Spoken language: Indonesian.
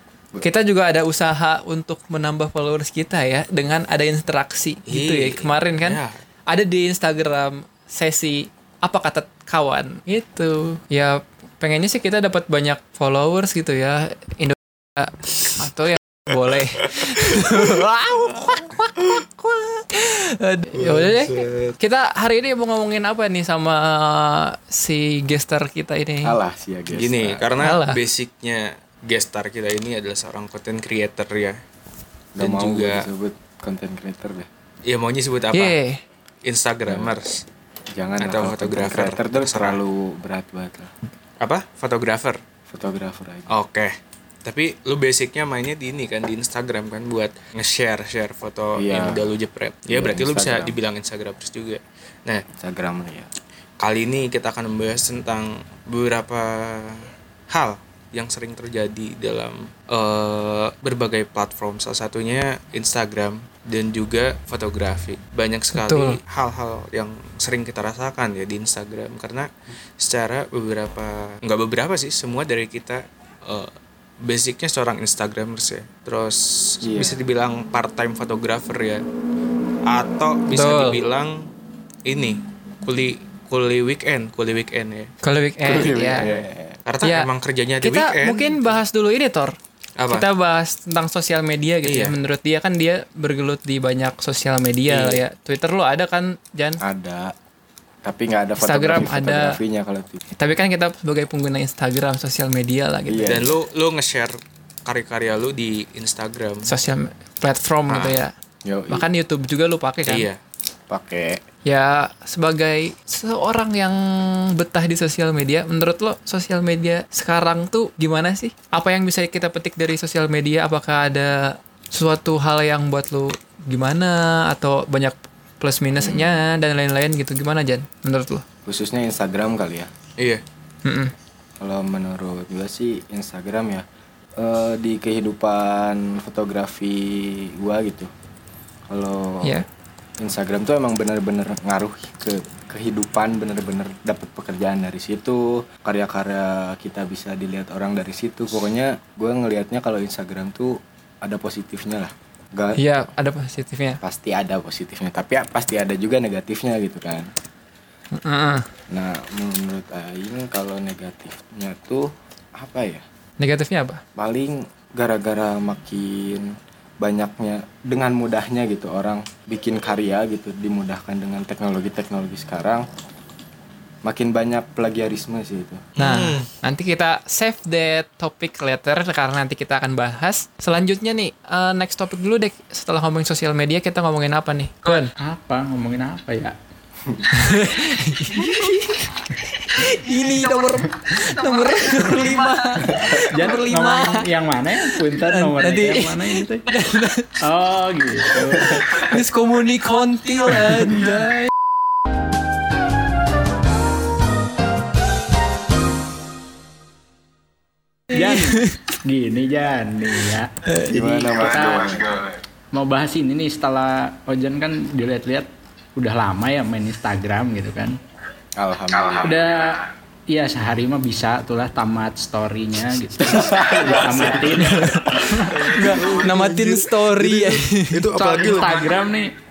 Kita juga ada usaha untuk menambah followers kita ya dengan ada interaksi gitu ya. Iya. Kemarin kan Ya. ada di Instagram sesi apa kata kawan itu. Ya pengennya sih kita dapat banyak followers gitu ya. Indonesia atau yang boleh. Ya udah deh. Kita hari ini mau ngomongin apa nih sama si gestar kita ini? Alah sih ya guys. Gini, karena Alah. basicnya gestar kita ini adalah seorang content creator ya. Gak Dan mau juga disebut content creator deh. ya maunya sebut apa? Yeay. Instagramers. Jangan Atau fotografer. creator tuh terlalu berat banget lah. Apa? Fotografer. Fotografer aja. Oke. Tapi lu basicnya mainnya di ini kan di Instagram kan buat nge-share share foto Iya. yang udah lu jepret. Ya Iya, berarti lu bisa Instagram. dibilang Instagramers juga. Nah, Instagram ya. kali ini kita akan membahas tentang beberapa hal yang sering terjadi dalam eh, berbagai platform. Salah satunya Instagram dan juga fotografi. Banyak sekali hal-hal yang sering kita rasakan ya di Instagram karena secara beberapa nggak beberapa sih semua dari kita eh, basicnya seorang Instagramers ya. Terus Iya. bisa dibilang part time fotografer ya. Atau bisa Betul. dibilang ini kuli kuli weekend, kuli weekend ya. Kalau weekend ya. Karena Ya, emang kerjanya di Kita weekend. mungkin bahas dulu ini Tor. Apa? Kita bahas tentang sosial media gitu ya. Iya. Menurut dia kan dia bergelut di banyak sosial media Iya. lah ya. Twitter lo ada kan Jan? Ada. Tapi nggak ada Instagram fotografi ada. fotografinya kalau itu. Tapi kan kita sebagai pengguna Instagram sosial media lah gitu. Iya. Dan lu lu nge-share karya-karya lu di Instagram. Sosial platform gitu ya. Yo, Bahkan YouTube juga lu pakai kan? Iya. Pakai Ya sebagai seorang yang betah di sosial media, menurut lo sosial media sekarang tuh gimana sih? Apa yang bisa kita petik dari sosial media? Apakah ada suatu hal yang buat lo gimana atau banyak plus minusnya dan lain-lain gitu? Gimana Jan? Menurut lo? khususnya Instagram kali ya. Iya. Kalau menurut gue sih Instagram ya eh, di kehidupan fotografi gua gitu. Kalau Ya. Instagram tuh emang bener-bener ngaruh ke kehidupan bener-bener dapat pekerjaan dari situ karya-karya kita bisa dilihat orang dari situ pokoknya gue ngelihatnya kalau Instagram tuh ada positifnya lah Gak, Iya, ada positifnya. pasti ada positifnya tapi ya pasti ada juga negatifnya gitu kan Mm-mm. nah menurut Aing kalau negatifnya tuh apa ya Negatifnya apa? paling gara-gara makin banyaknya dengan mudahnya gitu orang bikin karya gitu dimudahkan dengan teknologi-teknologi sekarang makin banyak plagiarisme sih itu Nah, nanti kita save that topic later karena nanti kita akan bahas. Selanjutnya nih, eh, next topic dulu deh. Setelah ngomongin sosial media, kita ngomongin apa nih? Kun. Apa ngomongin apa ya? Ini nomor nomor lima. Jangan Nomor lima. yang mana ya? Punten nomor Nanti- yang mana ini teh? Oh gitu. Miskomunikontil anjay. Jan, gini Jan nih ya. Jadi Gimana, kita mau bahas ini nih setelah Ojan kan dilihat-lihat udah lama ya main Instagram gitu kan. Alhamdulillah Udah Iya sehari mah bisa tuh lah tamat story-nya gitu. Tamatin. Enggak, namatin story ya. Itu apalagi Instagram nih.